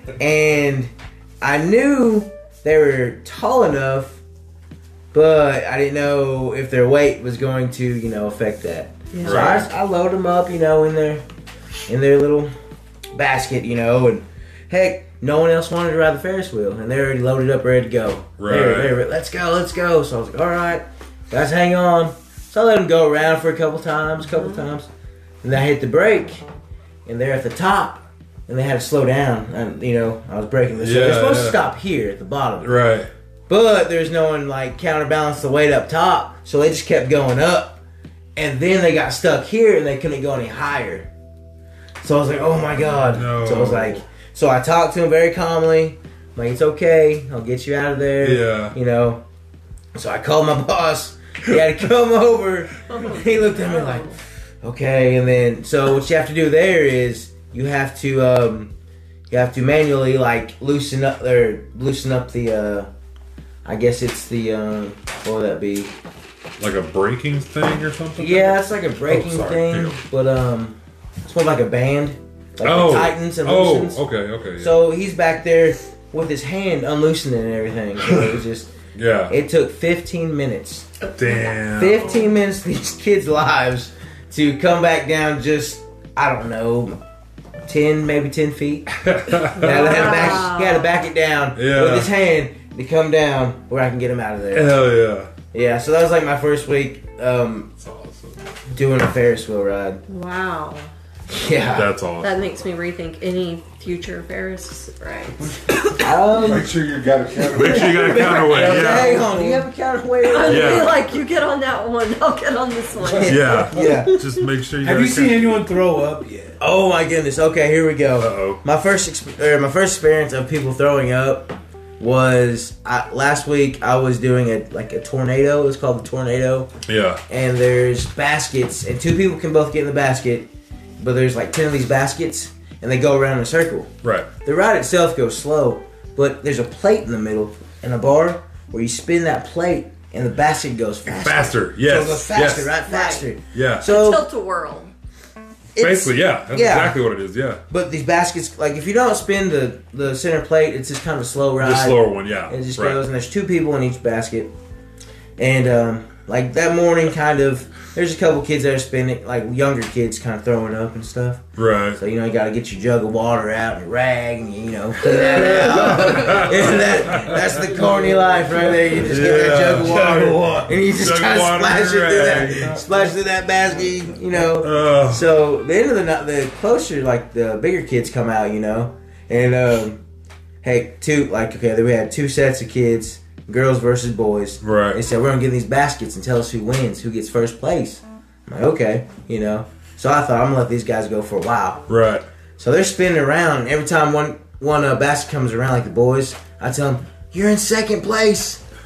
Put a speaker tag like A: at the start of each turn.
A: and I knew they were tall enough, but I didn't know if their weight was going to you know affect that.
B: Yeah.
A: So I, I load them up, you know, in their in their little basket, you know, and heck, no one else wanted to ride the Ferris wheel, and they're already loaded up, ready to go. They were-
C: Right.
A: they were, let's go, let's go. So I was like, all right, guys, hang on. So I let them go around for a couple times, couple times, and then I hit the brake, and they're at the top, and they had to slow down, and you know, I was breaking this.
C: Yeah,
A: they're supposed
C: yeah.
A: to stop here at the bottom,
C: Right.
A: but there's no one like counterbalance the weight up top, so they just kept going up, and then they got stuck here and they couldn't go any higher. So I was like, oh my god.
C: No.
A: So I was like, so I talked to him very calmly, I'm like it's okay, I'll get you out of there.
C: Yeah.
A: You know. So I called my boss. He had to come over. He looked at me like, okay, and then so what you have to do there is you have to um, you have to manually like loosen up or loosen up the. Uh, I guess it's the um, what would that be?
C: Like a breaking thing or something.
A: Yeah, it's like a breaking
C: Oh, sorry.
A: thing,
C: Ew.
A: but um, it's more like a band, like
C: Oh.
A: it tightens and
C: oh.
A: loosens.
C: Okay. Okay. yeah.
A: So he's back there with his hand unloosening and everything. So it was just
C: Yeah.
A: It took 15 minutes.
C: Oh.
D: Damn.
A: 15 minutes of these kids' lives to come back down just, I don't know, 10, maybe 10 feet. he, had to back, he had to back it down
C: Yeah.
A: with his hand to come down where I can get him out of there.
C: Hell yeah.
A: Yeah, so that was like my first week um,
C: That's awesome.
A: doing a Ferris wheel ride.
B: Wow.
A: Yeah.
C: That's awesome.
B: That makes me rethink any future Ferris rides.
A: Um,
E: Make sure you got a camera.
C: Make sure you got a counterweight.
A: Hang
C: Yeah.
A: on, do you have a counterweight?
B: I'd
C: Yeah.
B: be like, you get on that one, I'll get on this one.
C: Yeah.
A: Yeah.
C: Just make sure you
D: Have
C: got
D: you
C: a
D: seen anyone throw up yet?
A: Oh my goodness. Okay, here we go.
C: Uh-oh.
A: My first exp- er, my first experience of people throwing up was I, last week. I was doing a like a tornado. It was called the tornado,
C: Yeah.
A: and there's baskets, and two people can both get in the basket, but there's like ten of these baskets, and they go around in a circle.
C: Right.
A: The ride itself goes slow, but there's a plate in the middle and a bar where you spin that plate, and the basket goes faster.
C: Faster.
A: So
C: Yes.
A: it goes faster,
C: yes.
A: right? Faster.
C: Yeah.
A: So
B: Tilt a whirl.
A: it's-
C: Basically, yeah. That's
A: yeah.
C: exactly what it is. Yeah.
A: But these baskets, like if you don't spin the the center plate, it's just kind of a slow ride.
C: The slower one. Yeah.
A: It just
C: right.
A: goes, and there's two people in each basket. And um, like that morning, kind of, there's a couple kids that are spinning, like younger kids, kind of throwing up and stuff.
C: Right.
A: So you know, you got to get your jug of water out and a rag, and you know, clean that out. Isn't that that's the corny life right there? You just get that jug of
C: Yeah,
A: water,
C: jug of wa-
A: and you just
C: jug of
A: kind of
C: water
A: splash it
C: and
A: through
C: rag. Uh,
A: that, splash through that basket, you know.
C: Ugh.
A: So the end of the night, the closer like the bigger kids come out, you know, and um, hey, two like okay, we had two sets of kids, girls versus boys.
C: Right.
A: They said we're gonna give these baskets and tell us who wins, who gets first place. I'm like, okay, you know. So I thought I'm gonna let these guys go for a while.
C: Right.
A: So they're spinning around, and every time one one uh, basket comes around, like the boys, I tell them you're in second place.